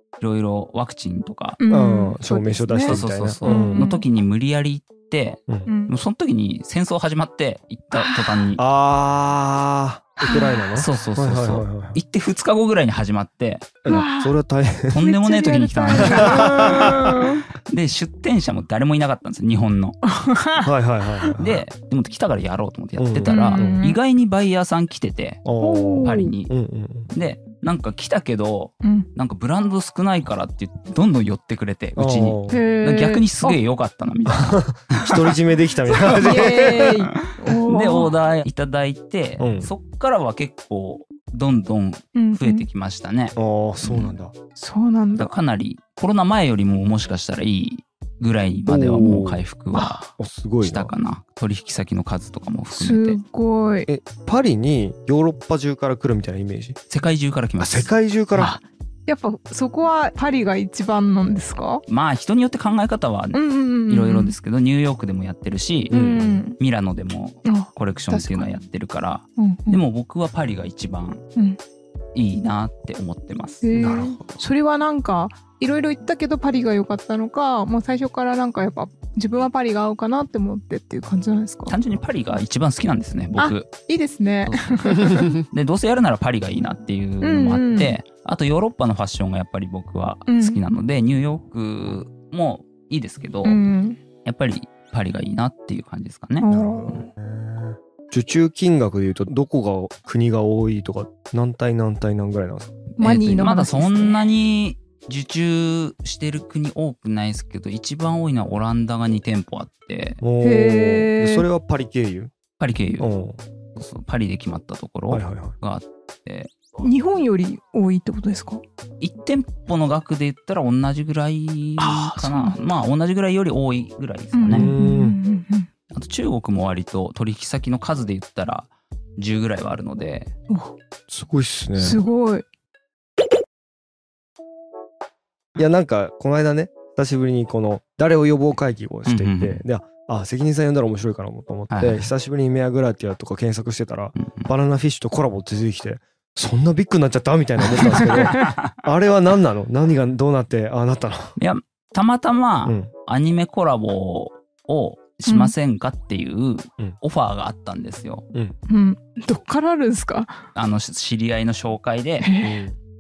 ろいろワクチンとか、うん証明書出しそたうみそうたいそうなそうう、んの時に無理やり行ってうんうんもうその時に戦争始まって行った途端にあーウクライナのそうそうそうそう、はいはいはいはい行って2日後ぐらいに始まってうわそれは大 変とんでもねえ時に来ためっちゃリなアルタイム で出店者も誰もいなかったんですよ日本の はいはいはいはいででも来たからやろうと思ってやってたら、うんうん意外にバイヤーさん来てておーパリにう、んうんでなんか来たけどうんなんかブランド少ないからって言ってどんどん寄ってくれてうちにおーへー逆にすげえ良かったなみたいな。独り占めできたみたいな感じ イエーイおーでオーダーいただいて、うんそっからは結構どんどん増うんえてきましたね。ああそうなんだ。そうなんだだからかなりコロナ前よりももしかしたらいいぐらいまではもう回復はおすごいな。したかな取引先の数とかもす含めてごいえパリにヨーロッパ中から来るみたいなイメージ世界中から来まあす。世界中からあやっぱそこはパリが一番なんですかまあ人によって考え方はうんうんうんうんいろいろですけど、ニューヨークでもやってるし、ううんんミラノでもあコレクションっていうのはやってるからうんうんでも僕はパリが一番うんいいなって思ってます。へーなるほどそれはなんかいろいろ言ったけどパリが良かったのかもう最初からなんかやっぱ自分はパリが合うかなって思ってっていう感じなんですか単純にパリが一番好きなんですね僕いいですね でどうせやるならパリがいいなっていうのもあって、うんうんあとヨーロッパのファッションがやっぱり僕は好きなので、ニューヨークもいいですけど、うんやっぱりパリがいいなっていう感じですかね、うんなるほどね。受注金額でいうとどこが国が多いとか何対何対何ぐらいなんですかマニーのまだ話ですねそんなに受注してる国多くないですけど一番多いのはオランダが2店舗あっておへーーそれはパリ経由パリ経由うんそうパリで決まったところはいがはいはいあって、日本より多いってことですか1店舗の額で言ったら同じぐらいあーかそうななんだまあ同じぐらいより多いぐらいですかうんね、うんうんうんあと中国も割と取引先の数で言ったら10ぐらいはあるので、すごいっすね。すごい。いやなんかこの間ね久しぶりにこの「誰を予防会議」をしていて、うんうんうんでああ関根さん呼んだら面白いかなと思って、はいはい久しぶりにメアグラティアとか検索してたらうんうんバナナフィッシュとコラボって出てきてそんなビッグになっちゃったみたいな思ったん ですけどあれは何なの何がどうなってああなったの、たまたまうん、アニメコラボをしませんかっていううんオファーがあったんですよ。うん。どっからあるんですかあのし知り合いの紹介で